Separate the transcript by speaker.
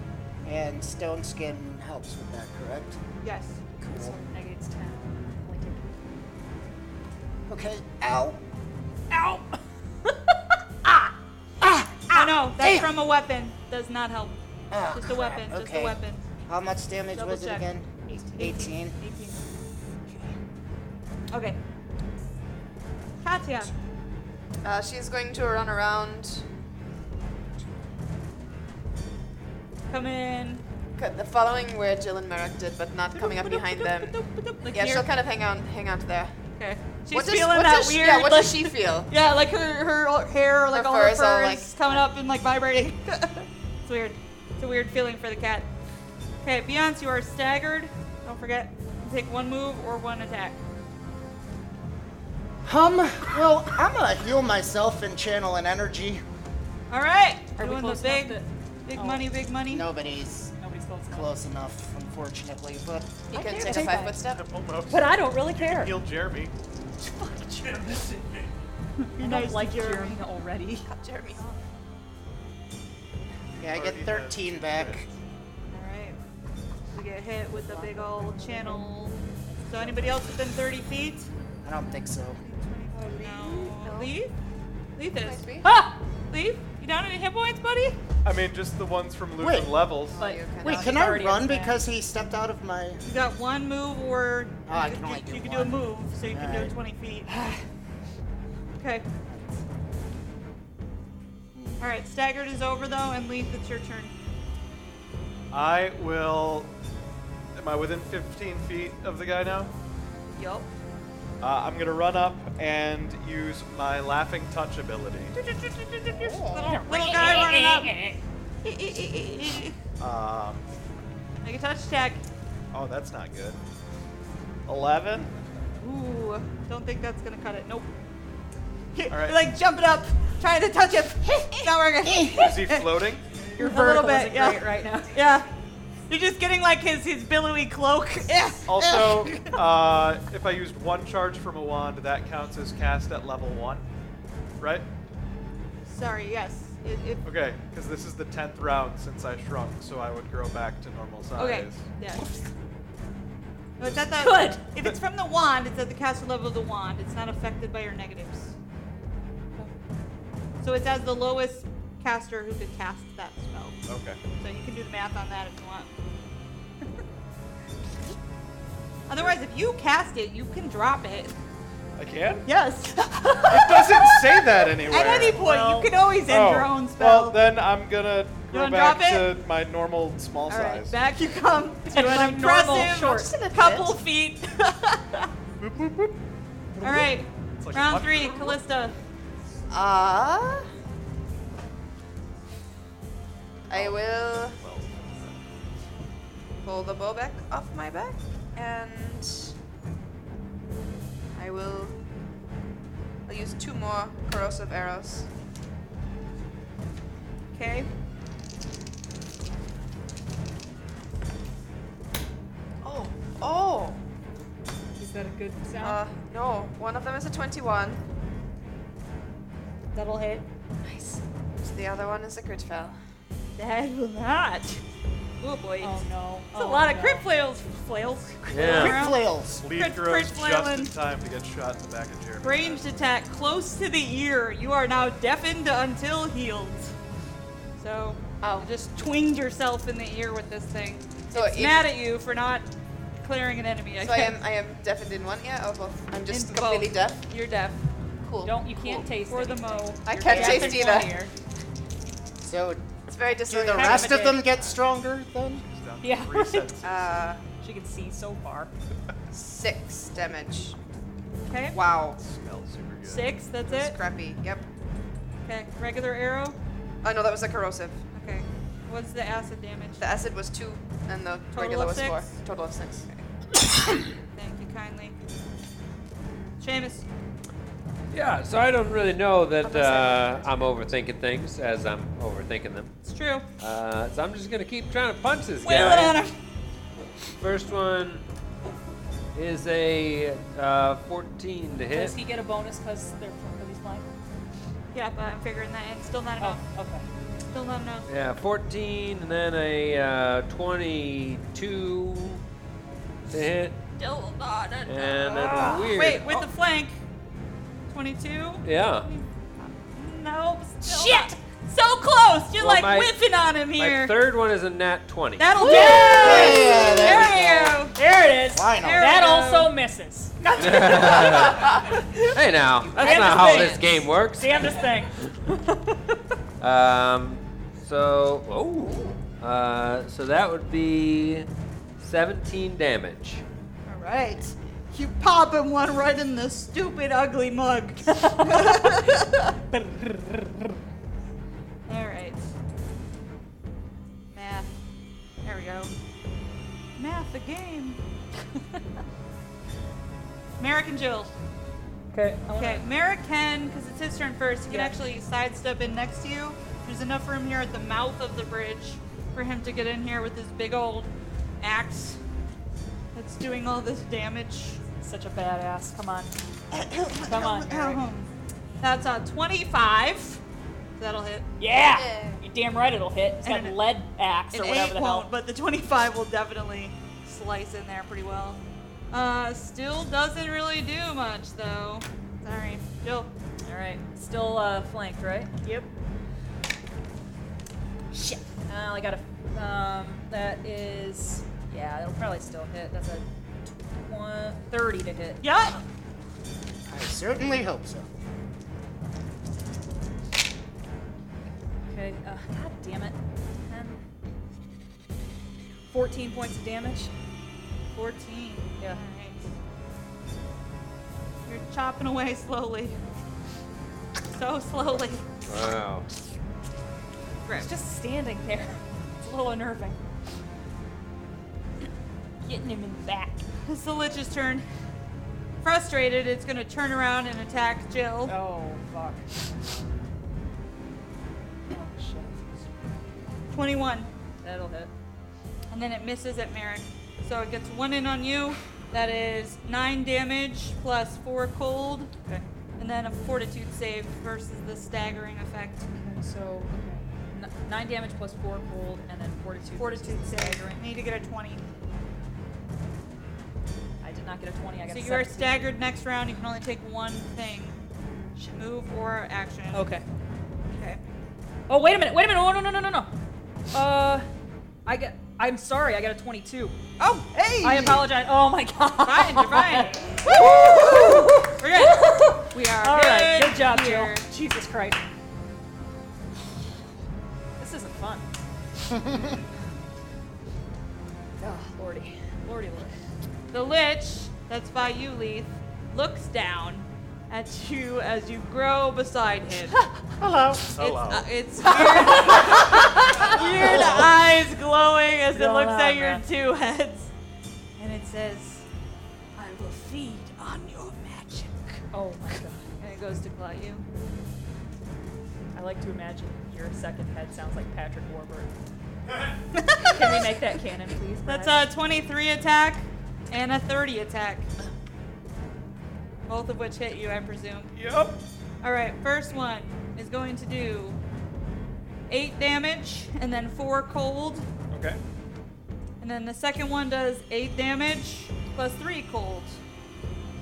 Speaker 1: And stone skin helps with that, correct?
Speaker 2: Yes.
Speaker 1: Cool.
Speaker 3: Negates 10. Only take
Speaker 1: Okay. Ow.
Speaker 4: Ah.
Speaker 2: Ah. Oh no, that's
Speaker 1: Damn.
Speaker 2: from a weapon. Does not help.
Speaker 1: Ah,
Speaker 2: Just a
Speaker 1: crap.
Speaker 2: weapon, just
Speaker 1: Okay.
Speaker 2: a weapon.
Speaker 1: How much damage
Speaker 2: Double
Speaker 1: was it
Speaker 2: check.
Speaker 1: again? 18.
Speaker 2: 18. 18. Okay. Katya.
Speaker 4: Uh, she's going to run around
Speaker 2: Come in.
Speaker 4: c- the following where Jill and Merrick did, but not coming up behind them.
Speaker 2: Like
Speaker 4: Yeah,
Speaker 2: here.
Speaker 4: she'll kind of hang on, hang on to there.
Speaker 2: Okay. She's
Speaker 4: What does-
Speaker 2: feeling
Speaker 4: what
Speaker 2: that
Speaker 4: does-
Speaker 2: weird.
Speaker 4: Yeah, what
Speaker 2: like,
Speaker 4: does she feel?
Speaker 2: Yeah, like her her hair, like
Speaker 4: Her
Speaker 2: all
Speaker 4: fur
Speaker 2: her
Speaker 4: is
Speaker 2: fur
Speaker 4: all,
Speaker 2: is coming up and like vibrating. it's weird. It's a weird feeling for the cat. Okay, Beyonce, you are staggered. Don't forget, take one move or one attack.
Speaker 1: Um, well, I'm gonna heal myself and channel an energy.
Speaker 2: All right.
Speaker 3: Are we
Speaker 2: Doing the
Speaker 3: close enough
Speaker 2: big,
Speaker 3: that Oh.
Speaker 2: big money, big money.
Speaker 1: Nobody's
Speaker 3: nobody's close enough?
Speaker 1: close enough, unfortunately, but
Speaker 4: You can
Speaker 3: can't
Speaker 4: take a
Speaker 3: take
Speaker 4: five
Speaker 3: that.
Speaker 4: foot step.
Speaker 5: Almost.
Speaker 3: But I don't really care.
Speaker 5: Heal Jeremy.
Speaker 3: I don't like Jeremy already.
Speaker 4: Jeremy.
Speaker 1: yeah, I get
Speaker 5: Already
Speaker 1: 13 back.
Speaker 2: All right. We get hit with the big old channel. So anybody else within 30 feet?
Speaker 1: I don't think so.
Speaker 2: No.
Speaker 4: No.
Speaker 2: Leave. Leave this.
Speaker 4: Might be.
Speaker 3: Ah!
Speaker 2: Leave. You down any hit points, buddy?
Speaker 5: I mean, just the ones from losing
Speaker 1: Wait.
Speaker 5: levels.
Speaker 3: But
Speaker 4: You can-
Speaker 1: Wait,
Speaker 3: he's
Speaker 1: can I
Speaker 3: already
Speaker 1: run
Speaker 3: up there.
Speaker 1: because he stepped out of my?
Speaker 2: You got one move or
Speaker 1: Oh, I
Speaker 2: you-
Speaker 1: can
Speaker 2: you,
Speaker 1: only do
Speaker 2: you can
Speaker 1: one.
Speaker 2: do a move, so you can
Speaker 1: Alright.
Speaker 2: do 20 feet. okay. All right, staggered is over though, and Leaf, it's your turn.
Speaker 5: I will. Am I within 15 feet of the guy now?
Speaker 2: Yup.
Speaker 5: Uh, I'm gonna run up and use my laughing touch ability.
Speaker 2: Little, little guy running up.
Speaker 5: Um,
Speaker 2: Make a touch check.
Speaker 5: oh, that's not good. 11.
Speaker 2: Ooh, don't think that's gonna cut it. Nope.
Speaker 5: right.
Speaker 2: Like jumping up, trying to touch it. Not working.
Speaker 5: Is he floating?
Speaker 3: Your
Speaker 2: A
Speaker 3: vertical
Speaker 2: little
Speaker 3: is
Speaker 2: bit, yeah.
Speaker 3: great right now.
Speaker 2: Yeah. You're just getting like his his billowy cloak. Eh.
Speaker 5: Also, uh, if I used one charge from a wand, that counts as cast at level one, right?
Speaker 2: Sorry. Yes. It, it,
Speaker 5: Okay, because this is the 10th round since I shrunk, so I would grow back to normal size.
Speaker 2: okay. Yeah. No, it's at the,
Speaker 3: Good.
Speaker 2: If it's from the wand, it's at the caster level of the wand. It's not affected by your negatives. So it's as the lowest caster who could cast that spell.
Speaker 5: Okay.
Speaker 2: So you can do the math on that if you want. Otherwise, if you cast it, you can drop it.
Speaker 5: I can?
Speaker 2: Yes.
Speaker 5: It doesn't say that anywhere.
Speaker 2: At any point,
Speaker 3: Well-
Speaker 2: you can always end
Speaker 5: Oh,
Speaker 2: your own spell.
Speaker 5: Well, then I'm gonna go
Speaker 2: wanna
Speaker 5: back
Speaker 2: drop
Speaker 5: to
Speaker 2: it?
Speaker 5: my normal small
Speaker 2: All right,
Speaker 5: size.
Speaker 2: back you come to
Speaker 3: And my
Speaker 2: an
Speaker 3: normal
Speaker 2: impressive
Speaker 3: short.
Speaker 4: Just a
Speaker 2: couple
Speaker 4: bit.
Speaker 2: feet. All right,
Speaker 5: It's like
Speaker 2: round
Speaker 5: a-
Speaker 2: three, Callista.
Speaker 4: Ah. I will pull the bow back off my back, and I will. I'll use two more corrosive arrows.
Speaker 2: Okay.
Speaker 4: Oh, oh.
Speaker 3: Is that a good sound?
Speaker 4: Uh, no. One of them is a twenty-one.
Speaker 2: Double hit.
Speaker 4: Nice. The other one is a crit fail.
Speaker 2: That will not. Oh boy.
Speaker 3: oh no.
Speaker 2: It's a lot of crit flails. Flails.
Speaker 6: Yeah.
Speaker 1: Crit flails.
Speaker 5: Leaf
Speaker 2: Crit-
Speaker 5: grows
Speaker 2: crit
Speaker 5: just
Speaker 2: flailing.
Speaker 5: in time to get shot in the back of Jeremy.
Speaker 2: Ranged attack close to the ear. You are now deafened until healed. So
Speaker 4: Oh.
Speaker 2: you just twinged yourself in the ear with this thing.
Speaker 4: So
Speaker 2: It's
Speaker 4: if-
Speaker 2: mad at you for not clearing an enemy. I
Speaker 4: So I
Speaker 2: guess.
Speaker 4: am. I am deafened in one ear. Oh, well, I'm just
Speaker 2: In both.
Speaker 4: completely deaf.
Speaker 2: You're deaf.
Speaker 4: Cool.
Speaker 3: Don't you can't taste
Speaker 2: Or the
Speaker 3: anything.
Speaker 2: mo.
Speaker 4: I
Speaker 3: You're
Speaker 4: can't
Speaker 3: deaf
Speaker 4: taste
Speaker 3: in
Speaker 4: either.
Speaker 3: one ear.
Speaker 1: So
Speaker 4: It's very
Speaker 1: do the
Speaker 4: disorienting.
Speaker 1: rest
Speaker 3: of a
Speaker 1: of them get stronger then?
Speaker 5: He's down to
Speaker 3: Yeah,
Speaker 5: three
Speaker 3: right.
Speaker 5: senses.
Speaker 4: Uh,
Speaker 3: She can see so far.
Speaker 4: six damage.
Speaker 2: Okay.
Speaker 4: Wow.
Speaker 5: Smells super good.
Speaker 2: Six. That's
Speaker 4: That's
Speaker 2: it.
Speaker 4: crappy. Yep.
Speaker 2: Okay. Regular arrow.
Speaker 4: Oh no, that was a corrosive.
Speaker 2: Okay. What's the acid damage?
Speaker 4: The acid was two, and the
Speaker 2: Total
Speaker 4: regular
Speaker 2: of
Speaker 4: was four.
Speaker 2: six?
Speaker 4: Total of six.
Speaker 2: Thank you kindly. Seamus.
Speaker 6: Yeah, so I don't really know that
Speaker 4: Other side.
Speaker 6: uh, I'm overthinking things as I'm overthinking them.
Speaker 2: It's true.
Speaker 6: Uh, so I'm just gonna keep trying to punch this
Speaker 2: Wail it
Speaker 6: guy.
Speaker 2: on her.
Speaker 6: First one is a uh, 14 to hit.
Speaker 3: Does he get a bonus because they're fl- 'cause he's flying?
Speaker 2: Yeah, but I'm figuring that in. Still not
Speaker 3: Oh,
Speaker 2: enough.
Speaker 3: okay.
Speaker 2: Still not enough.
Speaker 6: Yeah, 14 and then a uh, 22 to hit.
Speaker 2: Still not enough.
Speaker 6: And that's weird.
Speaker 2: Ah,
Speaker 6: Oh.
Speaker 2: Wait, with the flank. 22?
Speaker 6: Yeah.
Speaker 2: Nope. Still Shit! So close! You're
Speaker 6: Well,
Speaker 2: like
Speaker 6: my-
Speaker 2: whiffing on him
Speaker 6: My
Speaker 2: here.
Speaker 6: third Oh, one is a nat 20.
Speaker 2: That'll do
Speaker 1: Yeah,
Speaker 2: it! There you go.
Speaker 3: There it is.
Speaker 1: Finally.
Speaker 2: There
Speaker 3: That
Speaker 2: we go.
Speaker 3: also misses.
Speaker 6: hey now, that's
Speaker 3: Damn
Speaker 6: not
Speaker 3: his
Speaker 6: how
Speaker 3: fans.
Speaker 6: this game works.
Speaker 3: Damnedest thing.
Speaker 6: Um, so, oh, uh, so that would be 17 damage.
Speaker 2: All right. You pop him one right in the stupid, ugly mug. All right. Math. There we go. Math, the game. Merrick and Jill.
Speaker 3: Okay. I wanna-
Speaker 2: Okay, Merrick can, because it's his turn first, he can
Speaker 3: Yeah.
Speaker 2: actually sidestep in next to you. There's enough room here at the mouth of the bridge for him to get in here with his big old axe that's doing all this damage.
Speaker 3: Such a badass. Come on. Come on, Merrick.
Speaker 2: That's a 25. That'll hit.
Speaker 3: Yeah! You're damn right it'll hit. It's got
Speaker 2: And an-
Speaker 3: lead axe or
Speaker 2: An
Speaker 3: whatever
Speaker 2: 8
Speaker 3: the
Speaker 2: won't,
Speaker 3: hell.
Speaker 2: but the 25 will definitely slice in there pretty well. Uh, still doesn't really do much, though. Sorry. Jill.
Speaker 3: Alright. Still uh, flanked, right?
Speaker 2: Yep.
Speaker 3: Shit. Uh, I got a. Um, that is. Yeah, it'll probably still hit. That's a twen- 30 to hit.
Speaker 2: Yep.
Speaker 1: I certainly hope so.
Speaker 3: Okay. Uh, God damn it. 10. 14 points of damage.
Speaker 2: 14.
Speaker 3: Yeah.
Speaker 2: All right. You're chopping away slowly. So slowly.
Speaker 6: Wow.
Speaker 2: Great.
Speaker 3: He's just standing there. It's a little unnerving. Getting him in the back.
Speaker 2: It's the Lich's turn. Frustrated, it's going to turn around and attack Jill.
Speaker 3: Oh, fuck.
Speaker 2: 21.
Speaker 3: That'll hit.
Speaker 2: And then it misses at Merrick. So it gets one in on you. That is 9 damage plus 4 cold.
Speaker 3: Okay.
Speaker 2: And then a fortitude save versus the staggering effect.
Speaker 3: Okay, so, okay. N- nine damage plus four cold, and then fortitude.
Speaker 2: Fortitude save. Need to get a 20.
Speaker 3: I did not get a 20. I got
Speaker 2: So
Speaker 3: a
Speaker 2: you are
Speaker 3: 17.
Speaker 2: staggered next round. You can only take one thing Sh- move or action.
Speaker 3: Okay.
Speaker 2: Okay.
Speaker 3: Oh, wait a minute. Wait a minute. Oh, no, no, no, no, no. Uh, I got. I'm sorry. I got a 22.
Speaker 2: Oh, hey!
Speaker 3: I apologize. Oh, my God.
Speaker 2: Fine, you're fine. We're good. We are.
Speaker 3: All right.
Speaker 2: good
Speaker 3: Good job,
Speaker 2: here.
Speaker 3: Jill. Jesus Christ. This isn't fun. oh, Lordy. Lordy, Lordy.
Speaker 2: The lich, that's by you, Leith, looks down at you as you grow beside him.
Speaker 1: Hello.
Speaker 5: Hello.
Speaker 2: It's, uh, it's weird, weird eyes glowing as it
Speaker 3: Going
Speaker 2: looks
Speaker 3: on,
Speaker 2: at your
Speaker 3: man.
Speaker 2: two heads. And it says, I will feed on your magic.
Speaker 3: Oh, my God.
Speaker 2: And it goes to claw you.
Speaker 3: I like to imagine your second head sounds like Patrick Warburton. Can we make that canon, please?
Speaker 2: That's
Speaker 3: Brad?
Speaker 2: a 23 attack and a 30 attack. Both of which hit you, I presume.
Speaker 5: Yep.
Speaker 2: All right, first one is going to do 8 damage and then 4 cold.
Speaker 5: Okay.
Speaker 2: And then the second one does 8 damage plus 3 cold.